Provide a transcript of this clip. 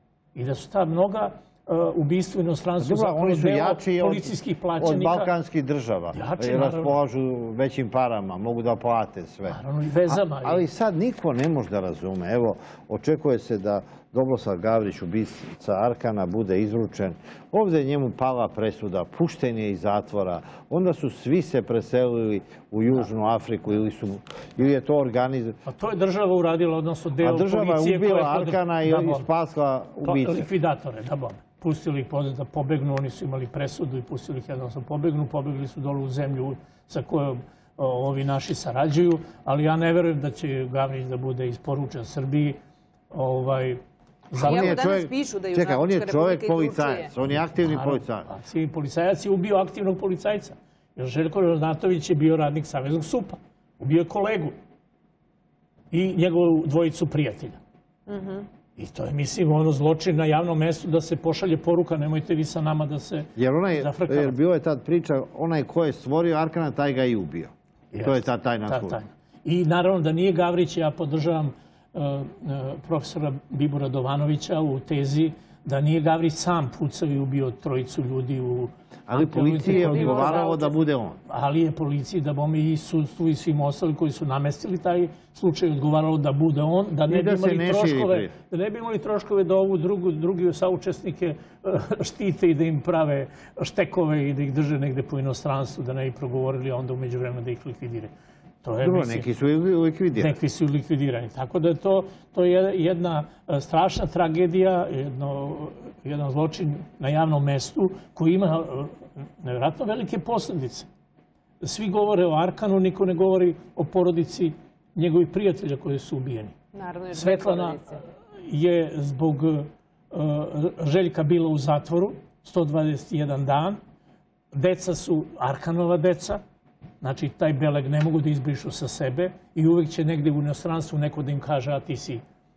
I da su ta mnoga ubistvu u inostranstvu zapravo oni su jači od, balkanskih država. Jači, naravno. raspolažu većim parama, mogu da plate sve. Naravno i vezama. A- ali sad niko ne može da razume. Evo, očekuje se da Dobroslav Gavrić, ubica Arkana, bude izručen. Ovdje je njemu pala presuda, pušten je iz zatvora. Onda su svi se preselili u Južnu Afriku ili, su, ili je to organizam. A to je država uradila, odnosno deo A država je policije ubila Arkana i, spasla Pa, ubice. likvidatore, da bom. Pustili ih da pobegnu, oni su imali presudu i pustili ih jednostavno pobegnu, pobegli su dole u zemlju sa kojom o, ovi naši sarađuju, ali ja ne verujem da će Gavrić da bude isporučen Srbiji. Ovaj, On je danas pišu da je čekaj, on je čovjek policajac, on je aktivni Naravno, policajac. a Svi policajac je ubio aktivnog policajca. Jer Željko Raznatović je bio radnik Saveznog supa. Ubio je kolegu i njegovu dvojicu prijatelja. I to je, mislim, ono zločin na javnom mestu da se pošalje poruka, nemojte vi sa nama da se... Jer, onaj, jer bilo je tad priča, onaj ko je stvorio Arkana, taj ga i ubio. To je ta tajna Ta tajna. I naravno da nije Gavrić, ja podržavam profesora Bibora Dovanovića u tezi da nije Gavrić sam pucao i ubio trojicu ljudi u... Ali policiji je odgovaralo da bude on. ali je policiji da bome i sudstvu i svim ostali koji su namestili taj slučaj odgovaralo da bude on, da ne da bi imali ne troškove, da ne bi imali troškove da ovu drugu, drugi saučesnike eh, štite i da im prave štekove i da ih drže negde po inostranstvu, da ne bi progovorili, a onda umeđu vremena da ih likvidire. To je, Dobro, mislim, neki su likvidirani. neki su likvidirani. Tako da je to, to je jedna e, strašna tragedija, jedno, jedan zločin na javnom mestu koji ima e, nevjerojatno velike posljedice. Svi govore o Arkanu, niko ne govori o porodici njegovih prijatelja koji su ubijeni. Naravno, Svetlana je zbog e, Željka bila u zatvoru 121 dan. Deca su Arkanova deca. Znači, taj beleg ne mogu da izbrišu sa sebe i uvek će negde u inostranstvu neko da im kaže, a ti si